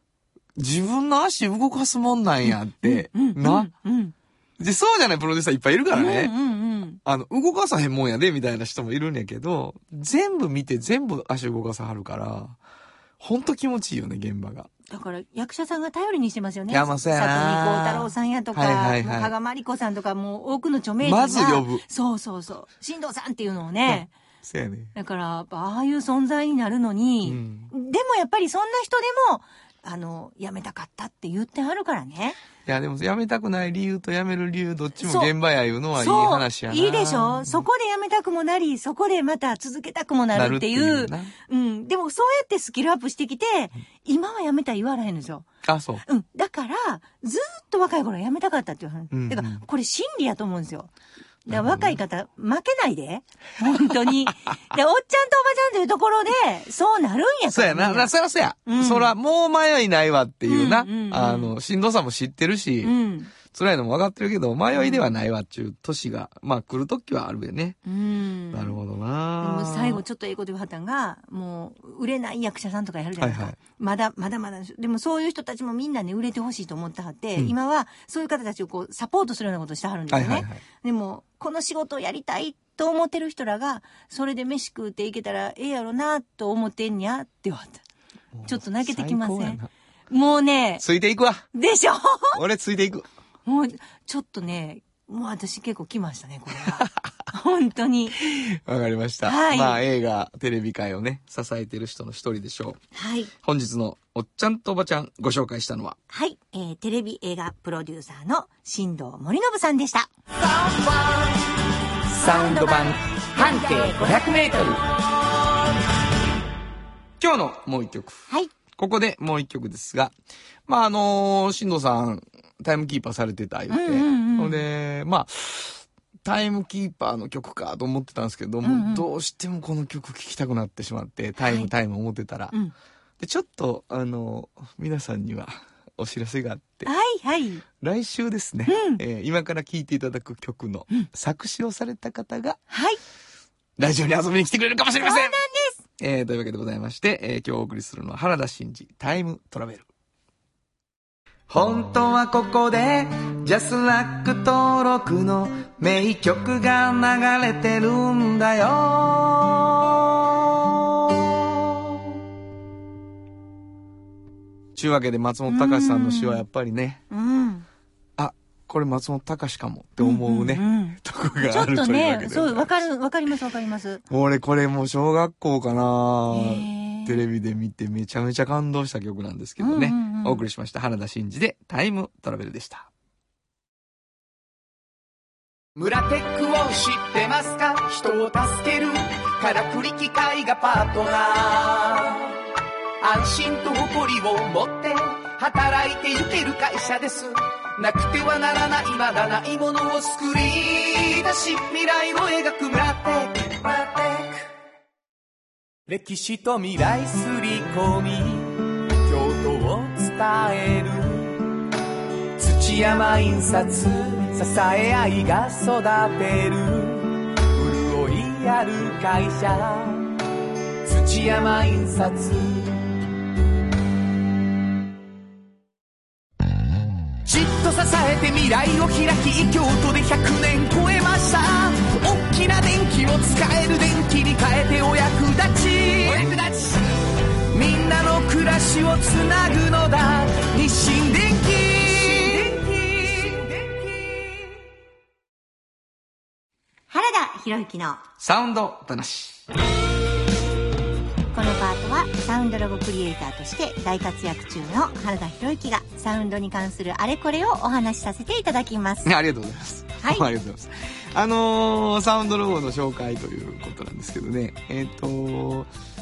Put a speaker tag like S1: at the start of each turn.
S1: 自分の足動かすもんなんやって、
S2: うん。
S1: な。
S2: うん。
S1: で、そうじゃないプロデューサーいっぱいいるから
S2: うん。
S1: ね。
S2: うんうん。
S1: あの、動かさへんもんやで、みたいな人もいるんやけど、全部見て全部足動かさはるから、ほんと気持ちいいよね、現場が。
S2: だから役者さんが頼りにしてますよね。
S1: いやまあそうやな
S2: 佐藤二光太郎さんやとか、
S1: はいはいはい
S2: もう加賀まりこさんとか、もう多くの著名人が。
S1: まず呼ぶ
S2: そうそうそう。新藤さんっていうのをね。
S1: そうやね。
S2: だから、やっぱああいう存在になるの
S1: う
S2: に、
S1: ん。
S2: でもやっぱりそんな人でも、あの、辞めたかったって言ってはるからね。
S1: いや、でも、辞めたくない理由と辞める理由、どっちも
S2: そう
S1: 現場やいうのはいい話やな。
S2: いいでしょそこで辞めたくもなり、そこでまた続けたくもなるっていう。
S1: なるっていうな
S2: うん。でもそうやってスキルアップしてきて、今は辞めた言われへんのですよ。
S1: あ、そう。
S2: うん。だから、ずーっと若い頃は辞めたかったっていう話。
S1: うんうん
S2: てか、これ真理やと思うんですよ。だから若い方、負けないで。本当 に。で、おっちゃんとおばちゃんというところで、そうなるんや
S1: そうやな。なそらそうや。
S2: うん
S1: そら、もう迷いないわっていうな。
S2: うんうんうん
S1: あの、しんどさも知ってるし、
S2: うん。
S1: 辛いのも分かってるけど、迷いではないわっていう年が、まあ来るときはあるよね。
S2: うん。
S1: なるほど
S2: で
S1: な
S2: も最後ちょっと英語で言わはったんが、もう、売れない役者さんとかやるじゃないですか。
S1: はいはい
S2: まだ、まだまだです。でもそういう人たちもみんなね、売れてほしいと思ってはって、
S1: うん
S2: 今はそういう方たちをこう、サポートするようなことをしてはるんです
S1: は
S2: よ
S1: い
S2: ね。
S1: はいはい。
S2: でも、この仕事をやりたいと思ってる人らが、それで飯食うていけたらええやろな、と思ってんにゃって言わはった。ちょっと泣けてきません
S1: 最高やな
S2: もうね、
S1: ついていくわ。
S2: で しょ
S1: 俺ついていく。
S2: もう、ちょっとね、もう私結構来ましたね、これは。 本当に。
S1: わかりました。
S2: はい
S1: まあ映画、テレビ界をね、支えてる人の一人でしょう。
S2: はい。
S1: 本日のおっちゃんとおばちゃんご紹介したのは、
S2: はい、えー、テレビ映画プロデューサーの新藤森信さんでした。
S3: サウンド版半径500メートル
S1: 今日のもう一曲。
S2: はい。
S1: ここでもう一曲ですが、まああのー、進藤さん、タイムキーパーされてた言って、
S2: うんうんうん
S1: ほんで、まあ、タイムキーパーの曲かと思ってたんですけども、
S2: うんうん
S1: どうしてもこの曲聴きたくなってしまって、タイム、
S2: はい
S1: タイム思ってたら、
S2: うん
S1: で、ちょっと、あのー、皆さんにはお知らせがあって、
S2: はい、はい。
S1: 来週ですね、
S2: うん
S1: えー今から聴いていただく曲の作詞をされた方が、
S2: はい。
S1: ラジオに遊びに来てくれるかもしれませんそうなんですえーというわけでございまして、えー今日お送りするのは原田真二タイムトラベル。本当はここで、ジャスラック登録の名曲が流れてるんだよ。ちゅうわけで松本隆さんの詩はやっぱりね、
S2: うん。
S1: あ、これ松本隆かもって思うね、
S2: んん
S1: とこ
S2: うんち
S1: が
S2: ょ
S1: あ
S2: っ
S1: ると
S2: と
S1: いうわけで
S2: ね、そう、わかる、わかります、わかります。
S1: 俺これもう小学校かな
S2: へー
S1: テレビで見てめちゃめちゃ感動した曲なんですけどね、
S2: うんうんうん
S1: お送りしました原田真二で「タイムトラベル」でした
S3: 村テックを知ってますか人を助けるからくり機械がパートナー安心と誇りを持って働いていける会社ですなくてはならないまだないものを作り出し未来を描く村テック村テック歴史と未来すり込み京都を伝える土山印刷支え合いが育てる潤いある会社土山印刷じっと支えて未来を開き京都で100年超えました大きな電気を使える電気に変えてお役立ちお役立ちみんなの暮らしをつなぐのだ日清電機
S2: 原田博之の、
S1: サウンド話
S2: このパートはサウンドロゴクリエイターとして大活躍中の原田博之がサウンドに関するあれこれをお話しさせていただきます。
S1: ありがとうございます、
S2: はい
S1: ありがとうございますあのーサウンドロゴの紹介ということなんですけどねえっ、と